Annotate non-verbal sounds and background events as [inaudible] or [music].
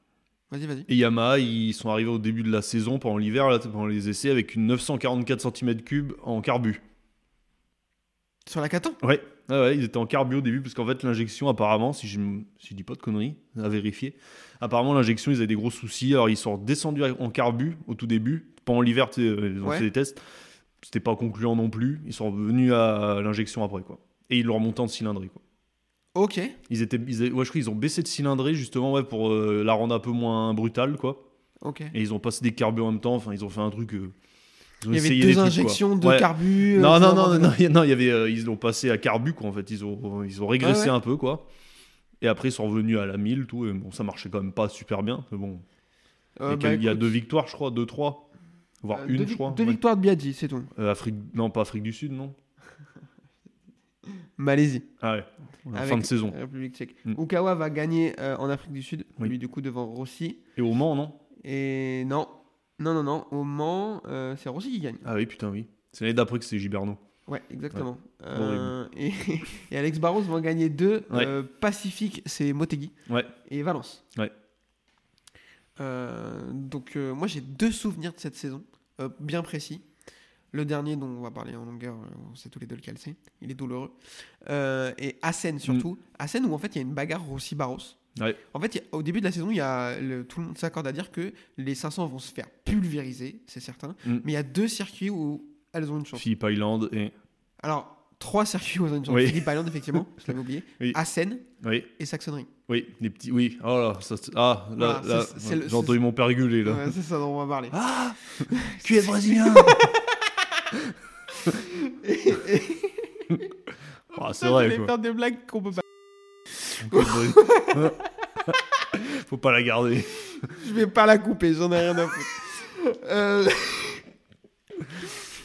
Mm. Vas-y, vas-y. Et Yamaha, ils sont arrivés au début de la saison, pendant l'hiver, là, pendant les essais, avec une 944 cm3 en carbu. Sur la Caton Ouais, ouais, ouais, ils étaient en carbu au début, parce qu'en fait, l'injection, apparemment, si je, me- si je dis pas de conneries, à vérifier, apparemment, l'injection, ils avaient des gros soucis. Alors, ils sont redescendus en carbu au tout début. Pendant l'hiver, euh, ils ont Ouais. fait des tests. C'était pas concluant non plus. Ils sont revenus à l'injection après, quoi. Et ils l'ont remonté en cylindrée, quoi. Ok. Ils étaient, ils ouais, je crois qu'ils ont baissé de cylindrée, justement, ouais, pour euh, la rendre un peu moins brutale, quoi. Ok. Et ils ont passé des carbus en même temps. Enfin, ils ont fait un truc. euh, ils ont Il y avait deux des trucs, injections de Ouais. carbu. euh, Non, non, non, non, [laughs] non, non, il y avait, euh, ils l'ont passé à carbu, quoi, en fait. Ils ont, ils ont régressé ouais. un peu, quoi. Et après, ils sont revenus à la 1000, tout. Et bon, ça marchait quand même pas super bien. Mais bon, Euh, il y a, bah, quel- il y a écoute, deux victoires, je crois, deux, trois. Voire euh, une, deux, je crois. Deux victoires de Biaggi, c'est tout. Afrique, non, pas Afrique du Sud, non [laughs] Malaisie. Ah ouais, la fin de saison. la République tchèque. Mm. Ukawa va gagner en Afrique du Sud, Oui. lui du coup devant Rossi. Et au Mans, non? Et non, non, non, non, au Mans, euh, c'est Rossi qui gagne. Ah oui, putain, oui. C'est l'année d'après que c'est Giberno. Ouais, exactement. Euh, et, [laughs] et Alex Barros va en gagner deux. Ouais. Euh, Pacifique, c'est Motegi. Ouais. Et Valence. Ouais. Donc moi j'ai deux souvenirs de cette saison, bien précis. Le dernier dont on va parler en longueur, on sait tous les deux lequel c'est, il est douloureux. Et Assen surtout. Assen où en fait il y a une bagarre Rossi-Barros. Ouais. En fait, a- au début de la saison, il y a le- tout le monde s'accorde à dire que les 500 vont se faire pulvériser, c'est certain. Mm. Mais il y a deux circuits où elles ont une chance. Philippe Island et. Alors, trois circuits où elles ont une chance. Oui. Philippe Island, effectivement, [laughs] je l'avais oublié. Oui. Assen Oui, et Saxonnerie. oui, les petits. Oui, oh là, ça, c'est- ah, là, Voilà, là, c'est- c'est j'ai entendu mon père gueuler, là. Ouais, c'est ça dont on va parler. Ah [laughs] est brésilien [laughs] Ah, c'est Ça, vrai, j'allais quoi. faire des blagues qu'on peut pas. Faut pas la garder. Je vais pas la couper, j'en ai rien à foutre. Euh,